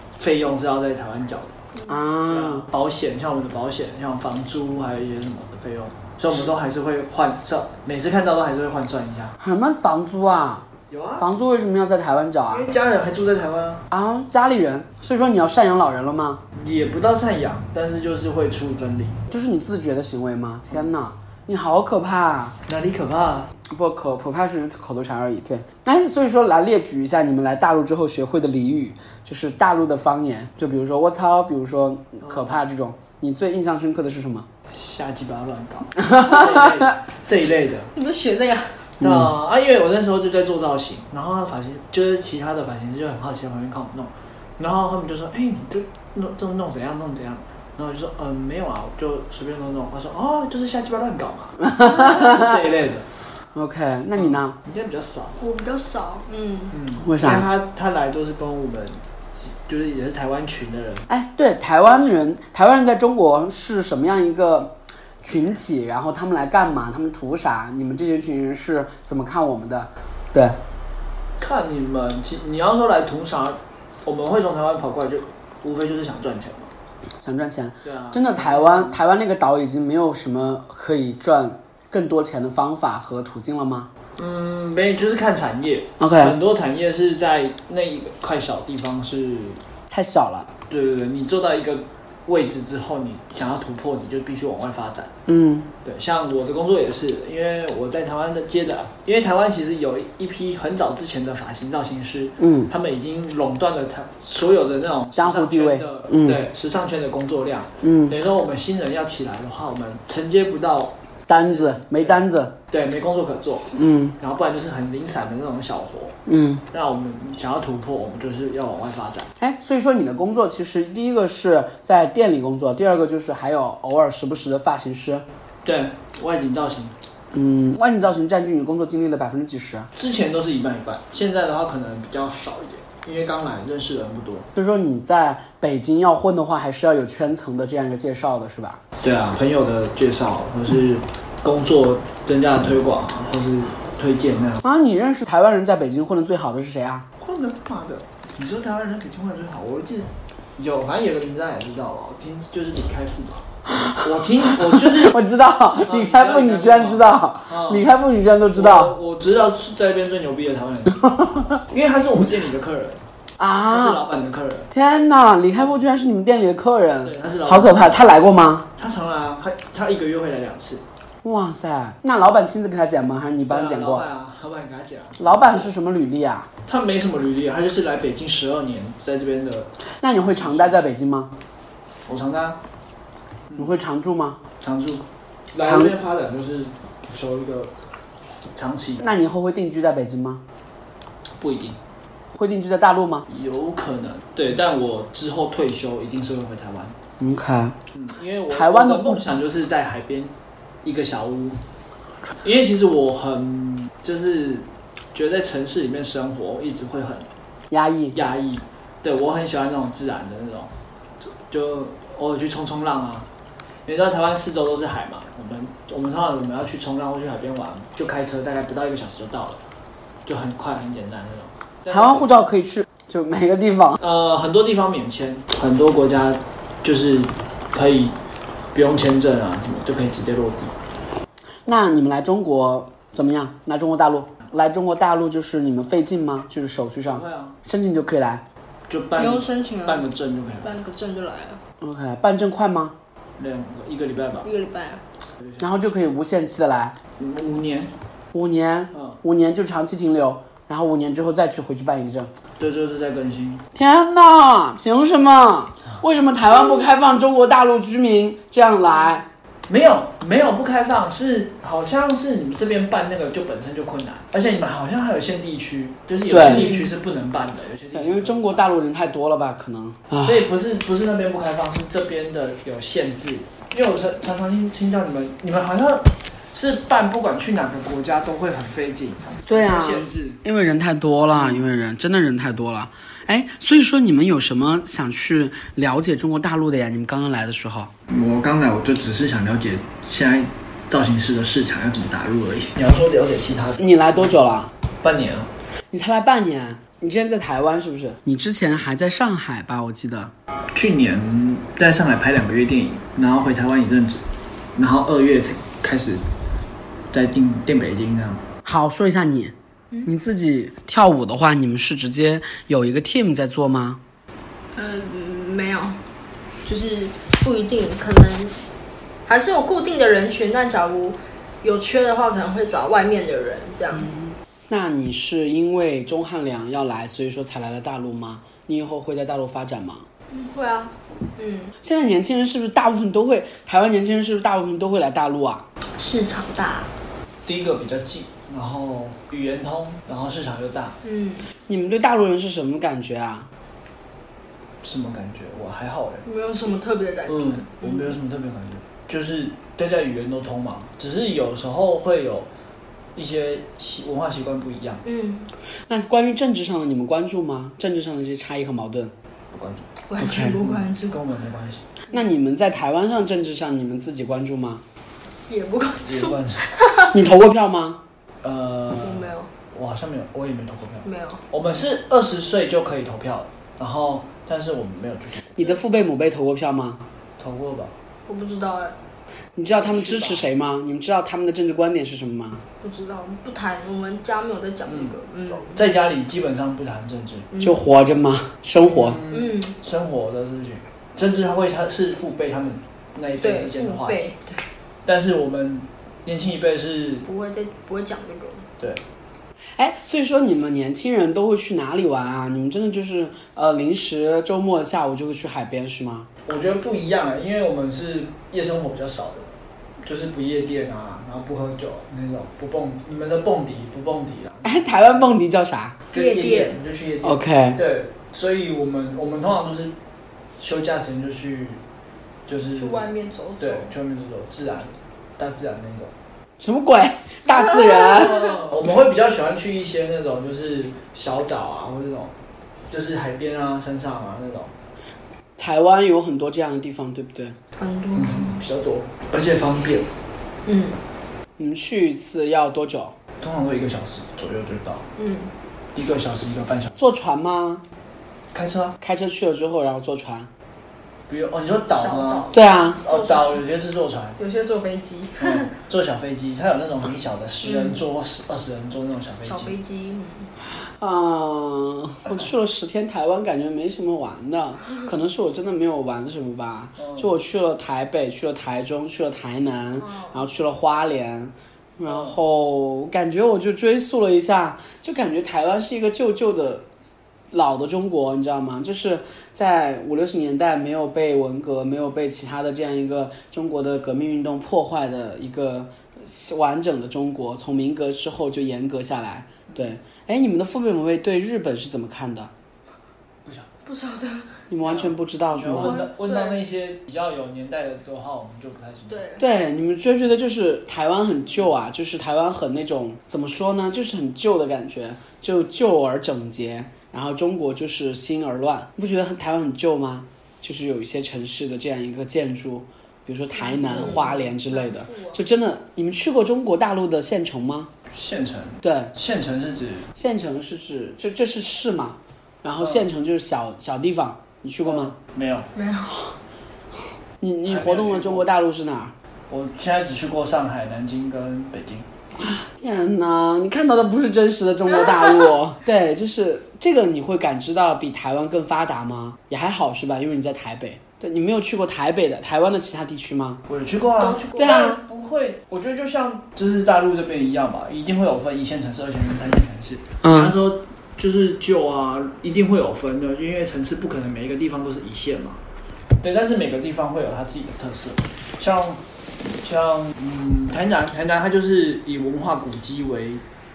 费用是要在台湾缴的，啊对啊，保险像我们的保险，像房租，还有一些什么的费用，所以我们都还是会换算，每次看到都还是会换算一下。什么房租啊？有啊，房租为什么要在台湾找啊因？为家人还住在台湾啊，啊，家里人，所以说你要赡养老人了吗？也不到赡养，但是就是会出分离，这是你自觉的行为吗？天哪，你好可怕、啊！哪里可怕、啊？不可可怕是口头禅而已。对，哎，所以说来列举一下你们来大陆之后学会的俚语，就是大陆的方言，就比如说我操，比如说可怕这种，你最印象深刻的是什么？瞎鸡巴乱 搞这一类的这一类的。你们学这个？嗯那、啊，因为我那时候就在做造型，然后发型就是其他的发型师就很好奇在旁边看我弄，然后他们就说：“哎、你这弄这弄怎样弄怎样？”然后我就说：“嗯、没有啊，我就随便弄弄。”他说：“哦，就是瞎鸡巴乱搞嘛， 就这一类的。 OK，那你呢？”你现在比较少，我比较少，嗯，嗯，为啥因他他来都是跟我们，就是也是台湾群的人，哎，对，台湾人，台湾人在中国是什么样一个群体？然后他们来干嘛？他们图啥？你们这些群人是怎么看我们的？对，看你们，其你要说来图啥，我们会从台湾跑过来就，无非就是想赚钱嘛。想赚钱。对啊，真的，台湾台湾那个岛已经没有什么可以赚更多钱的方法和途径了吗嗯，没，就是看产业。 ？OK，很多产业是在那一块小地方是，太小了。对对对，你做到一个位置之后，你想要突破，你就必须往外发展。嗯对，像我的工作也是，因为我在台湾的接的，因为台湾其实有一批很早之前的发型造型师，嗯，他们已经垄断了台所有的那种时江湖尚地圈位的，嗯对，时尚圈的工作量。嗯，等于说我们新人要起来的话，我们承接不到，单子没单子。对，没工作可做，嗯然后不然就是很零散的那种小活。嗯，那我们想要突破，我们就是要往外发展。哎，所以说你的工作其实第一个是在店里工作，第二个就是还有偶尔时不时的发型师。对，外景造型嗯，外景造型占据你工作经历的百分之几十？之前都是一半一半，现在的话可能比较少一点，因为刚来认识的人不多。所以说你在北京要混的话，还是要有圈层的这样一个介绍的，是吧？对啊，朋友的介绍，或是工作增加的推广，或是推荐那样。啊，你认识台湾人在北京混的最好的是谁 啊？混的妈的，你说台湾人肯定混的最好，我记得有，反正有个名字大家也知道吧，我听就是李开复吧。 我听我就是嗯我知道，啊你开妇女居然知道，你开妇女居然都知道我，我知道是在那边最牛逼的台湾人，因为他是我们店里的客人，他是啊！老板的客人，天哪，李开复居然是你们店里的客对，人，他是老板好可怕！他来过吗？他常来啊，他他一个月会来两次，哇塞，那老板亲自给他剪吗？还是你帮他剪对啊老过板？啊，老板给他讲啊，老板是什么履历啊？他没什么履历啊，他就是来北京十二年，在这边的，那你会常待在北京嗯吗？我常常你会常住吗？常住，来这边发展就是求一个长期，那你以后会定居在北京吗？不一定，会定居在大陆吗有可能，对，但我之后退休一定是会回台湾。 ？OK，嗯，因为我台湾的我的梦想就是在海边一个小屋，因为其实我很就是觉得在城市里面生活一直会很压抑。压抑，对我很喜欢那种自然的那种，就就偶尔去冲冲浪啊。你知道台湾四周都是海嘛？我们我们通常我们要去冲浪或去海边玩，就开车大概不到一个小时就到了，就很快很简单那种。但台湾护照可以去，就每个地方。呃，很多地方免签，很多国家就是可以不用签证啊，什么就可以直接落地。那你们来中国怎么样？来中国大陆？来中国大陆就是你们费劲吗？就是手续不上会啊，申请就可以来。就不办用申请办啊，个证就可以了，办个证就来了， OK，办证快吗？两个一个礼拜吧，一个礼拜啊。然后就可以无限期的来，嗯五年。五年，嗯，五年就长期停留，然后五年之后再去回去办一个证。对，就是在更新。天哪，凭什么？为什么台湾不开放中国大陆居民这样来？没有没有不开放，是好像是你们这边办那个就本身就困难，而且你们好像还有限地区，就是有些对地区是不能办的，有些地对区因为中国大陆人太多了吧？可能啊所，以不是不是那边不开放，是这边的有限制。因为我常常常听听到你们，你们好像是办不管去哪个国家都会很费劲，对啊，限制。因为人太多了，因为人真的人太多了。哎，所以说你们有什么想去了解中国大陆的呀？你们刚刚来的时候，我刚来我就只是想了解现在造型师的市场要怎么打入而已。你要说了解其他的你来多久了？半年啊，你才来半年，你之前在台湾是不是？你之前还在上海吧？我记得。去年在上海拍两个月电影，然后回台湾一阵子，然后二月才开始在定定北京这样。好，说一下你，你自己跳舞的话，你们是直接有一个 team 在做吗？嗯，没有，就是不一定，可能还是有固定的人群，但假如有缺的话，可能会找外面的人这样。那你是因为钟汉良要来，所以说才来了大陆吗？你以后会在大陆发展吗？会啊，嗯，现在年轻人是不是大部分都会？台湾年轻人是不是大部分都会来大陆啊？市场大，第一个比较近，然后语言通，然后市场又大，嗯，你们对大陆人是什么感觉啊？什么感觉？我还好哎、没有什么特别的感觉。嗯，我没有什么特别感觉，就是大家语言都通嘛，只是有时候会有一些习文化习惯不一样，嗯，那关于政治上的，你们关注吗？政治上的一些差异和矛盾？不关注，完全不关注跟我们没关系，那你们在台湾上政治上，你们自己关注吗？也不关也注不。 关系。你投过票吗？呃，我没有，我好像没有，我也没投过票。没有，我们是二十岁就可以投票了，然后但是我们没有去你的父辈母辈投过票吗？投过吧？我不知道哎、你知道他们支持谁吗？你们知道他们的政治观点是什么吗？不知道，不谈，我们家没有在讲这个。嗯在家里基本上不谈政治，嗯就活着嘛，生活。嗯，生活的事情，政治它会它是父辈他们那一辈对，之间的父话题，辈但是我们年轻一辈是不会再不会讲这个。对。哎，所以说你们年轻人都会去哪里玩啊？你们真的就是呃，临时周末下午就会去海边是吗？我觉得不一样啊，因为我们是夜生活比较少的，就是不夜店啊，然后不喝酒那种，不蹦，你们的蹦迪不蹦迪啊，哎，台湾蹦迪叫啥就夜夜店你就去夜店。 ？OK，对，所以我们我们通常都是休假时间就去，就是去外面走走对，去外面走走，自然大自然那种。什么鬼？大自然。我们会比较喜欢去一些那种就是小岛啊，或者那种就是海边啊、山上啊那种，台湾有很多这样的地方，对不对？很多，比较多，而且方便，嗯你们去一次要多久？通常都一个小时左右就到，嗯，一个小时一个半小时，坐船吗？开车啊，开车去了之后，然后坐船。比如哦，你说岛小吗？岛对啊，哦，岛有些是坐船，有些坐飞机，嗯、坐小飞机，它有那种很小的十人桌、十二十人桌那种小飞小机。飞机，嗯，我去了十天台湾，感觉没什么玩的，可能是我真的没有玩什么吧。就我去了台北，去了台中，去了台南，然后去了花莲，然后感觉我就追溯了一下，就感觉台湾是一个旧旧的。老的中国，你知道吗？就是在五六十年代没有被文革、没有被其他的这样一个中国的革命运动破坏的一个完整的中国，从民革之后就严格下来。对，哎，你们的父辈母辈对日本是怎么看的？不晓得，你们完全不知道是然吗？后问到问到那些比较有年代的周号，我们就不太嗯清楚。对，对，你们就觉得就是台湾很旧啊，就是台湾很那种怎么说呢，就是很旧的感觉，就旧而整洁。然后中国就是新而乱，你不觉得很台湾很旧吗？就是有一些城市的这样一个建筑，比如说台南、花莲之类的，就真的。你们去过中国大陆的县城吗？县城，对，县城是指县城是指就这是市嘛，然后县城就是小小地方。你去过吗？没有，你你嗯还没有活动去了过中国大陆是哪儿？我现在只去过上海、南京跟北京。天呐，你看到的不是真实的中国大陆，对，就是这个你会感知到比台湾更发达吗？也还好是吧，因为你在台北，对你没有去过台北的台湾的其他地区吗？我有去过啊都去，过对啊，但不会，我觉得就像就是大陆这边一样吧，一定会有分一线城市、二线城市、三线城市。他嗯，说就是旧啊，一定会有分的，因为城市不可能每一个地方都是一线嘛。对，但是每个地方会有它自己的特色，像像嗯，台南，台南它就是以文化古迹为